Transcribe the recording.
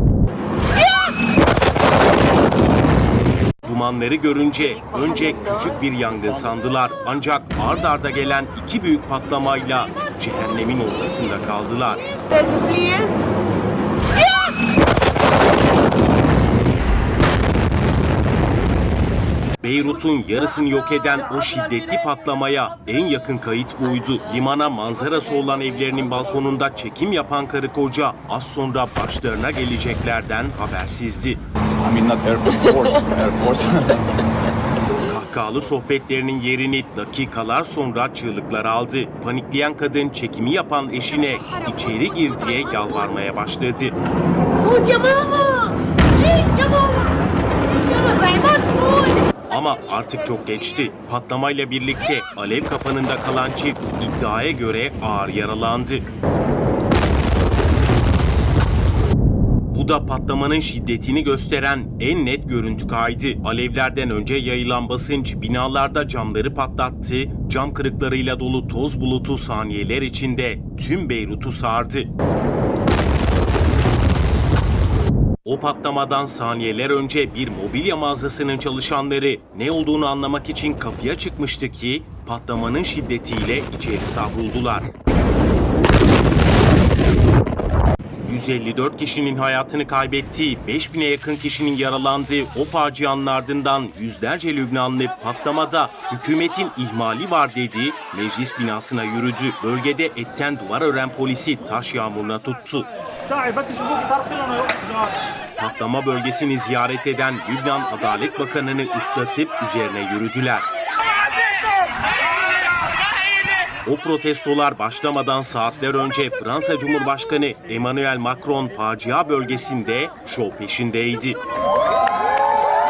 Dumanları görünce önce küçük bir yangın sandılar ancak ard arda gelen iki büyük patlamayla cehennemin ortasında kaldılar. Beyrut'un yarısını yok eden o şiddetli patlamaya en yakın kayıt buydu. Limana manzarası olan evlerinin balkonunda çekim yapan karı koca az sonra başlarına geleceklerden habersizdi. I mean not airport, airport. Kahkahalı sohbetlerinin yerini dakikalar sonra çığlıklar aldı. Panikleyen kadın çekimi yapan eşine içeri gir diye yalvarmaya başladı. Food ya Ama artık çok geçti. Patlamayla birlikte alev kapanında kalan çift iddiaya göre ağır yaralandı. Bu da patlamanın şiddetini gösteren en net görüntü kaydı. Alevlerden önce yayılan basınç binalarda camları patlattı. Cam kırıklarıyla dolu toz bulutu saniyeler içinde tüm Beyrut'u sardı. O patlamadan saniyeler önce bir mobilya mağazasının çalışanları ne olduğunu anlamak için kapıya çıkmıştı ki patlamanın şiddetiyle içeri savruldular. 154 kişinin hayatını kaybettiği, 5000'e yakın kişinin yaralandığı o facianın ardından yüzlerce Lübnanlı patlamada hükümetin ihmali var dediği meclis binasına yürüdü. Bölgede etten duvar ören polisi taş yağmuruna tuttu patlama bölgesini ziyaret eden Lübnan Adalet Bakanı'nı ıslatıp üzerine yürüdüler. O protestolar başlamadan saatler önce Fransa Cumhurbaşkanı Emmanuel Macron facia bölgesinde şov peşindeydi.